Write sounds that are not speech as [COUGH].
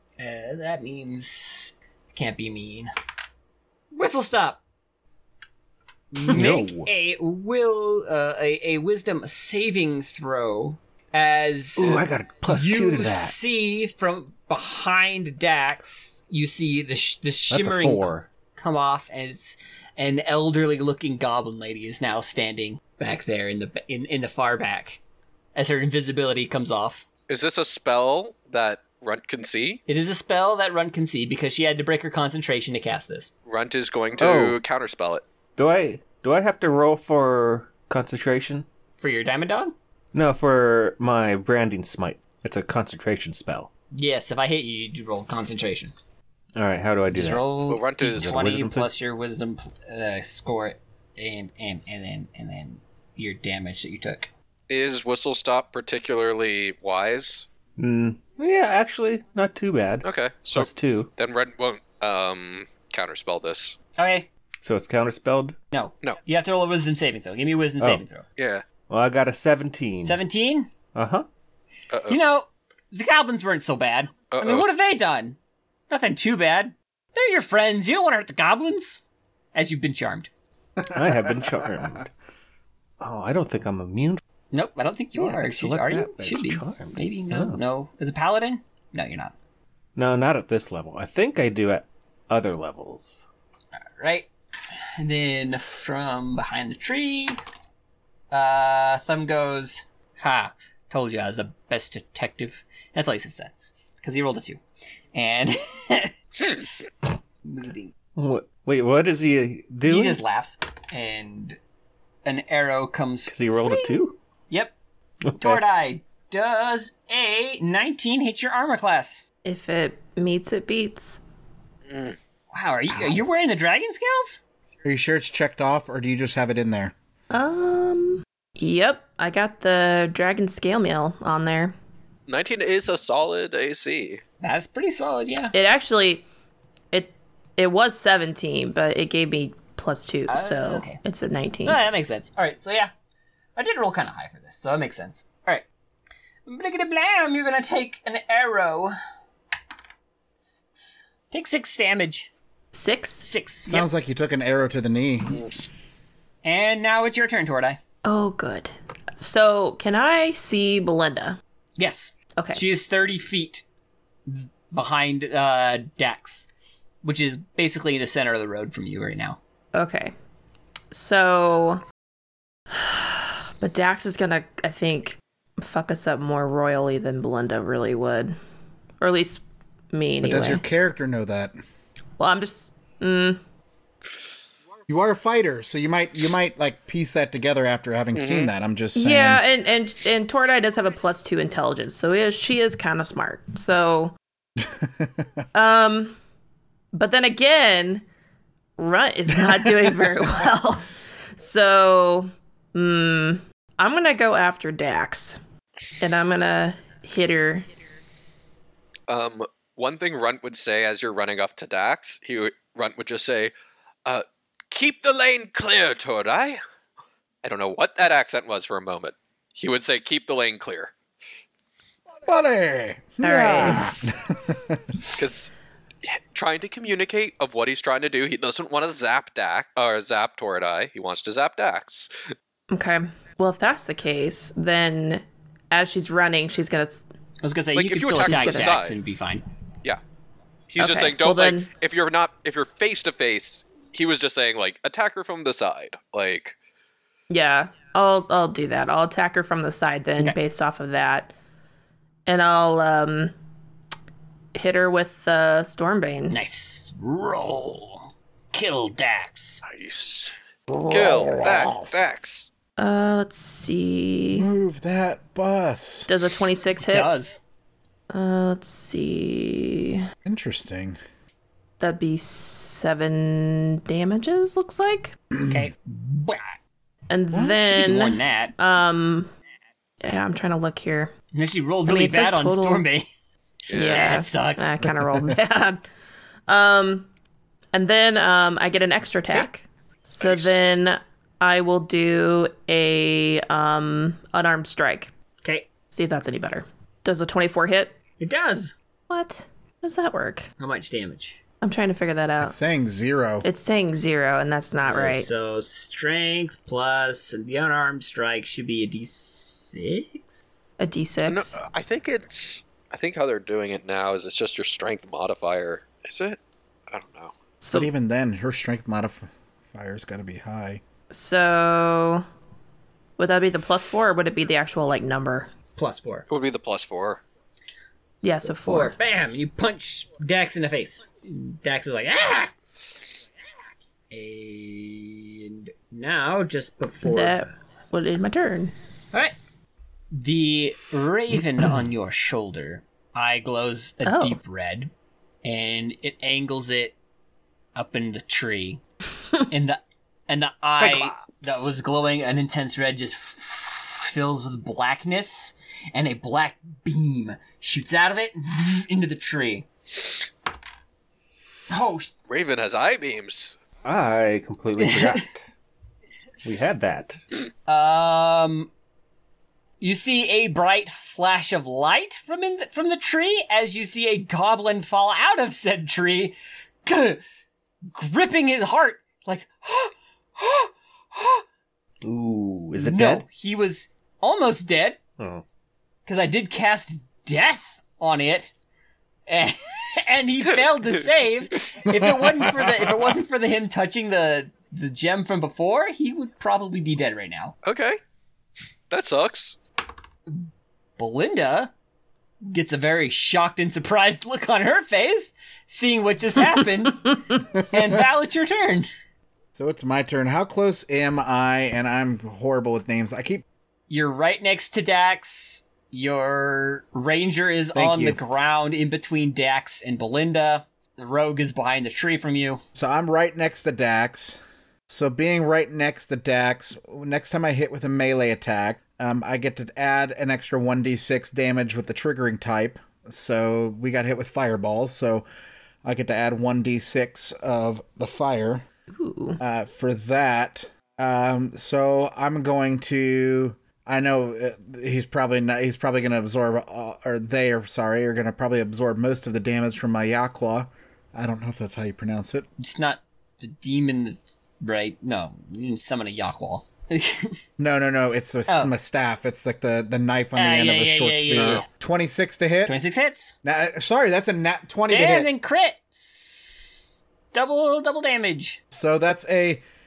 that means can't be mean whistle stop Make No. a will uh, a, a wisdom saving throw as Ooh, I got a plus you two to that. see from behind Dax, you see the sh- the That's a shimmering four. come off, and it's an elderly looking goblin lady is now standing back there in the ba- in, in the far back, as her invisibility comes off. Is this a spell that Runt can see? It is a spell that Run can see because she had to break her concentration to cast this. Runt is going to Oh. counterspell it. Do I do I have to roll for concentration? For your diamond dog? No, for my branding smite. It's a concentration spell. Yes, if I hit you, you roll concentration. All right, how do I do Just that? roll Well, Runt is- twenty Wisdom, please. plus your wisdom uh, score, and and and then and then your damage that you took. Is Whistle Stop particularly wise? Mm, yeah, actually, not too bad. Okay, so Plus two, then Runt won't um counterspell this. Okay, so it's counterspelled. No. No. You have to roll a wisdom saving throw. Give me a wisdom Oh. saving throw. Yeah. Well, I got a seventeen. 17? Uh huh. Uh-oh. You know, the goblins weren't so bad. I mean, Uh-oh. what have they done? Nothing too bad. They're your friends. You don't want to hurt the goblins. As you've been charmed. I have been charmed. Oh, I don't think I'm immune. Nope, I don't think you Yeah, are. I Should, select are you? that, but Should it's be. charmed. Maybe. No. Oh. No. As a paladin? No, you're not. No, not at this level. I think I do at other levels. Right? And then from behind the tree, uh, Thumb goes, Ha, told you I was the best detective. That's all he says that. Because he rolled a two. And. [LAUGHS] moving. What? Wait, what is he doing? He just laughs, and an arrow comes. 'Cause he rolled a two. Dordai, does a 19 hit your armor class? If it meets, it beats. Wow, are you you're wearing the dragon scales? Are you sure it's checked off, or do you just have it in there? Um. Yep, I got the dragon scale meal on there. 19 is a solid AC. That's pretty solid, yeah. It actually, it it was seventeen, but it gave me plus two, so Uh, okay. it's a nineteen. Yeah, that makes sense. All right, so yeah, I did roll kind of high for this, so that makes sense. All right, bliggity blam, you're gonna take an arrow. Six. Take six damage. Six. Six. Yep. Sounds like you took an arrow to the knee. And now it's your turn, Tordai. Oh, good. So can I see Belinda? Yes, Okay. she is thirty feet behind uh, Dax, which is basically the center of the road from you right now. Okay. So, [SIGHS] but Dax is gonna, I think, fuck us up more royally than Belinda really would, or at least me But anyway. does your character know that? Well, I'm just. Mm, You are a fighter, so you might you might like piece that together after having seen that. I'm just saying. Mm-hmm. yeah, and and and Tordai does have a plus two intelligence, so is she is kind of smart. So, um, but then again, Runt is not doing very well. So, mm, I'm gonna go after Dax, and I'm gonna hit her Um, one thing Runt would say as you're running up to Dax, he would, Runt would just say, uh, "Keep the lane clear, Tordai." I don't know what that accent was for a moment. He would say, "Keep the lane clear," buddy. All right. because trying to communicate of what he's trying to do, he doesn't want to zap Dax or zap Tordai. He wants to zap Dax. Okay. Well, if that's the case, then as she's running, she's gonna. I was gonna say Like, you if could you still attack attack from the Dax side. and be fine. Yeah, he's just Okay, saying, "Don't well like then- if you're not if you're face to face." He was just saying, like, attack her from the side, like. Yeah, I'll I'll do that. I'll attack her from the side then, based off of that, and I'll um hit her with uh, Stormbane. Nice roll. Kill Dax. Nice. Kill that Dax. Uh, let's see. Move that bus. Does a twenty-six hit? Does. Uh, let's see. Interesting. That'd be seven damages. Looks like, Okay. [CLEARS THROAT] Bwah. and She did more than then that. um, yeah, I'm trying to look here. And then she rolled I mean, really it says bad on [LAUGHS] total- Stormbay. Yeah, That sucks. I kind of rolled [LAUGHS] bad. Um, and then um, I get an extra attack. So then I will do a um unarmed strike. Okay. See if that's any better. Does a twenty-four hit? It does. What? How does that work? How much damage? I'm trying to figure that out. Saying zero. It's saying zero, and that's not right. So strength plus and the unarmed strike should be a d6. A d6. No, I think it's. I think how they're doing it now is it's just your strength modifier. Is it? I don't know. so but even then, her strength modifier's got to be high. so would that be the plus four, or would it be the actual like number? Plus four. It would be the plus four. Yeah, so, four. Bam! You punch Dax in the face. Dax is like, ah! And now, just before That would end my turn. All right. The raven on your shoulder eye glows a Oh. deep red, and it angles it up in the tree, and the and the eye that was glowing an intense red just f- fills with blackness, and a black beam shoots out of it [LAUGHS] into the tree. Oh, sh- Raven has eye beams. I [LAUGHS] completely forgot. we had that. Um, you see a bright flash of light from in the, from the tree as you see a goblin fall out of said tree, [CLEARS THROAT] gripping his heart like. Ooh, is it no, dead? he was almost dead Oh. because I did cast death on it, [LAUGHS] and, and he failed to save. If it wasn't for the if it wasn't for the him touching the the gem from before, he would probably be dead right now. Okay, that sucks. Belinda gets a very shocked and surprised [LAUGHS] look on her face, seeing what just happened. [LAUGHS] and Val, it's your turn. So it's my turn. How close am I? And I'm horrible with names. I keep You're right next to Dax. Your ranger is Thank on you. the ground in between Dax and Belinda. The rogue is behind the tree from you. So I'm right next to Dax. So being right next to Dax, next time I hit with a melee attack, um, I get to add an extra 1d6 damage with the triggering type. So we got hit with fireballs, so I get to add 1d6 of the fire Ooh. uh, for that. Um, so I'm going to. I know uh, he's probably not. He's probably going to absorb, uh, or they are sorry, are going to probably absorb most of the damage from my Yakwa. I don't know if that's how you pronounce it. It's not the demon, that's right? No, you didn't summon a [LAUGHS] Yakwal. No, no, no. It's the, Oh. my staff. It's like the, the knife on the Ah, end yeah, of a yeah, short yeah, spear. yeah, yeah. 26 to hit. 26 hits. Nah, uh, sorry, that's a nat 20 to Damn, hit. then crit. S- Double, double damage. So that's a